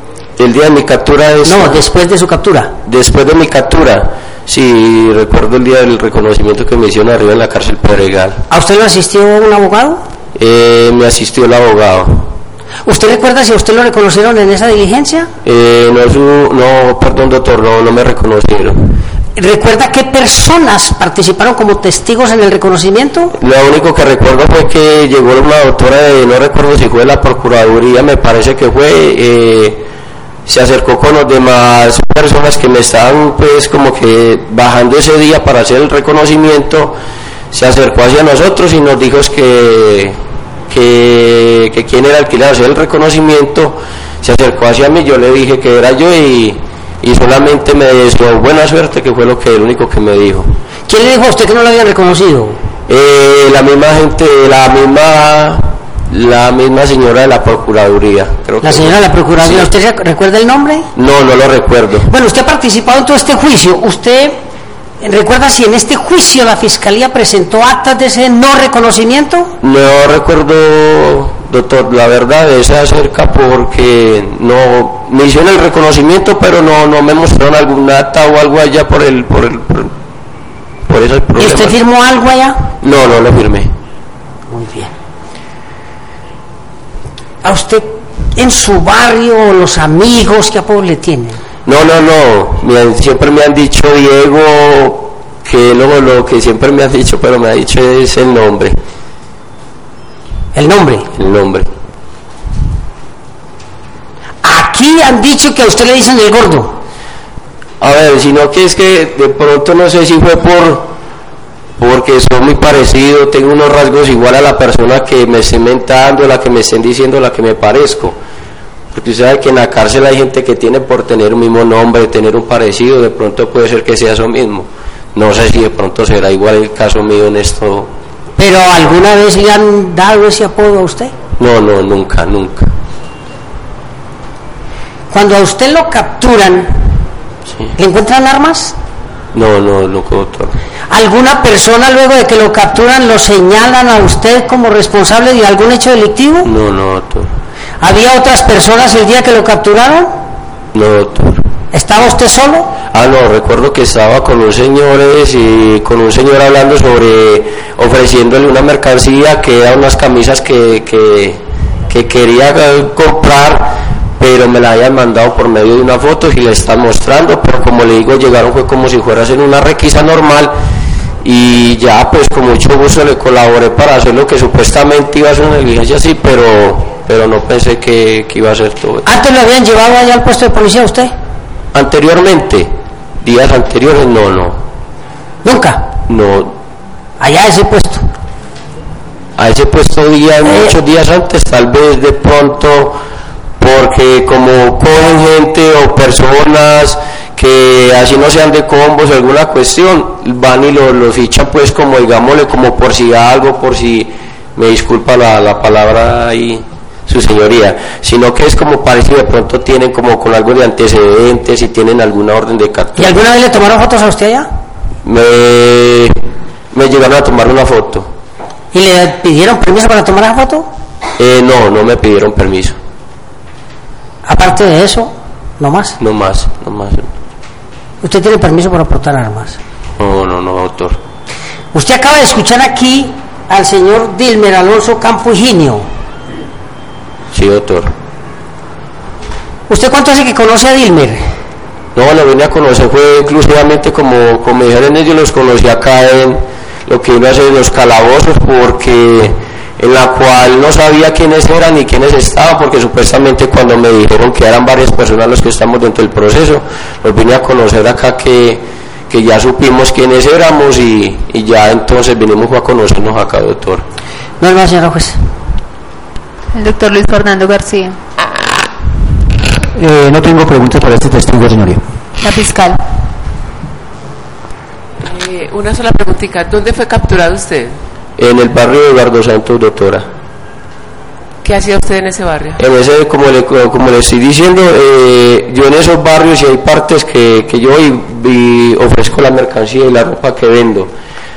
El día de mi captura es. No, después de su captura. Después de mi captura, sí, recuerdo el día del reconocimiento que me hicieron arriba en la cárcel Pedregal. ¿A usted lo asistió un abogado? Eh, me asistió el abogado. ¿Usted recuerda si a usted lo reconocieron en esa diligencia? Eh, no, es un- no, perdón, doctor, no, no me reconocieron. ¿Recuerda qué personas participaron como testigos en el reconocimiento? Lo único que recuerdo fue que llegó una doctora de, no recuerdo si fue de la Procuraduría, me parece que fue, eh, se acercó con los demás personas que me estaban pues como que bajando ese día para hacer el reconocimiento, se acercó hacia nosotros y nos dijo es que, que, que quién era el que iba a hacer el reconocimiento, se acercó hacia mí, yo le dije que era yo y, y solamente me deseó buena suerte, que fue lo que el único que me dijo. ¿Quién le dijo a usted que no lo habían reconocido? Eh, la misma gente, la misma, la misma señora de la Procuraduría. Creo La que- señora de la Procuraduría, Sí. ¿usted rec- recuerda el nombre? No, no lo recuerdo. Bueno, usted ha participado en todo este juicio. ¿Usted recuerda si en este juicio la Fiscalía presentó actas de ese no reconocimiento? No recuerdo, doctor, la verdad, de esa cerca porque no, me hicieron el reconocimiento, pero no, no me mostraron algún acta o algo allá por el, por el, por, por esos ¿Y problemas. usted firmó algo allá? No, no lo firmé. Muy bien. ¿A usted en su barrio, los amigos, qué apodo le tienen? No, no, no. Me han- siempre me han dicho Diego, que luego lo que siempre me han dicho, pero me ha dicho es el nombre. ¿El nombre? El nombre. Aquí han dicho que a usted le dicen el gordo. A ver, sino que es que de pronto no sé si fue por porque soy muy parecido, tengo unos rasgos igual a la persona que me estén mentando, la que me estén diciendo, la que me parezco. Porque usted sabe que en la cárcel hay gente que tiene por tener un mismo nombre, tener un parecido, de pronto puede ser que sea eso mismo. No sé si de pronto será igual el caso mío en esto. ¿Pero alguna vez le han dado ese apodo a usted? No, no, nunca, nunca. Cuando a usted lo capturan, ¿le encuentran armas? No, no, loco, doctor. ¿Alguna persona luego de que lo capturan lo señalan a usted como responsable de algún hecho delictivo? No, no, doctor. ¿Había otras personas el día que lo capturaron? No, doctor. ¿Estaba usted solo? Ah, no, recuerdo que estaba con un señor eh, sí, con un señor hablando sobre ofreciéndole una mercancía que eran unas camisas que, que, que quería eh, comprar, pero me la habían mandado por medio de una foto y le están mostrando, pero como le digo, llegaron fue como si fuera a hacer una requisa normal y ya pues con mucho gusto le colaboré para hacer lo que supuestamente iba a ser una diligencia así, pero, pero no pensé que, que iba a ser todo. Ah, eso. ¿Antes lo habían llevado allá al puesto de policía a usted? Anteriormente, días anteriores, no, no. ¿Nunca? No, Allá a ese puesto. a ese puesto día, Eh. muchos días antes, tal vez de pronto, porque como cogen gente o personas que así no sean de combos o alguna cuestión, van y lo, lo fichan pues como digámosle, como por si algo, por si me disculpa la, la palabra ahí su señoría, sino que es como parecido, de pronto tienen como con algo de antecedentes y tienen alguna orden de ¿Y captura. alguna vez le tomaron fotos a usted allá? Me, me llegaron a tomar una foto. ¿Y le pidieron permiso para tomar la foto? Eh, no, no me pidieron permiso, Aparte de eso, no más. no más, no más. Usted tiene permiso para portar armas. No, no, no, doctor. Usted acaba de escuchar aquí al señor Dilmer Alonso Campo Higinio. Sí, doctor. ¿Usted cuánto hace que conoce a Dilmer? No, lo vine a conocer fue exclusivamente como, como me dijeron ellos, los conocí acá en lo que uno hace en los calabozos, porque en la cual no sabía quiénes eran ni quiénes estaban, porque supuestamente cuando me dijeron que eran varias personas los que estamos dentro del proceso, los vine a conocer acá que, que ya supimos quiénes éramos y, y ya entonces vinimos a conocernos acá, doctor. No es más, señora juez. El doctor Luis Fernando García. Eh, no tengo preguntas para este testigo, señoría. La fiscal. Eh, una sola preguntita, ¿dónde fue capturado usted? En el barrio de Eduardo Santos, doctora. ¿Qué hacía usted en ese barrio? En ese, como le, como le estoy diciendo, eh, yo en esos barrios y hay partes que, que yo y, y ofrezco la mercancía y la ropa que vendo,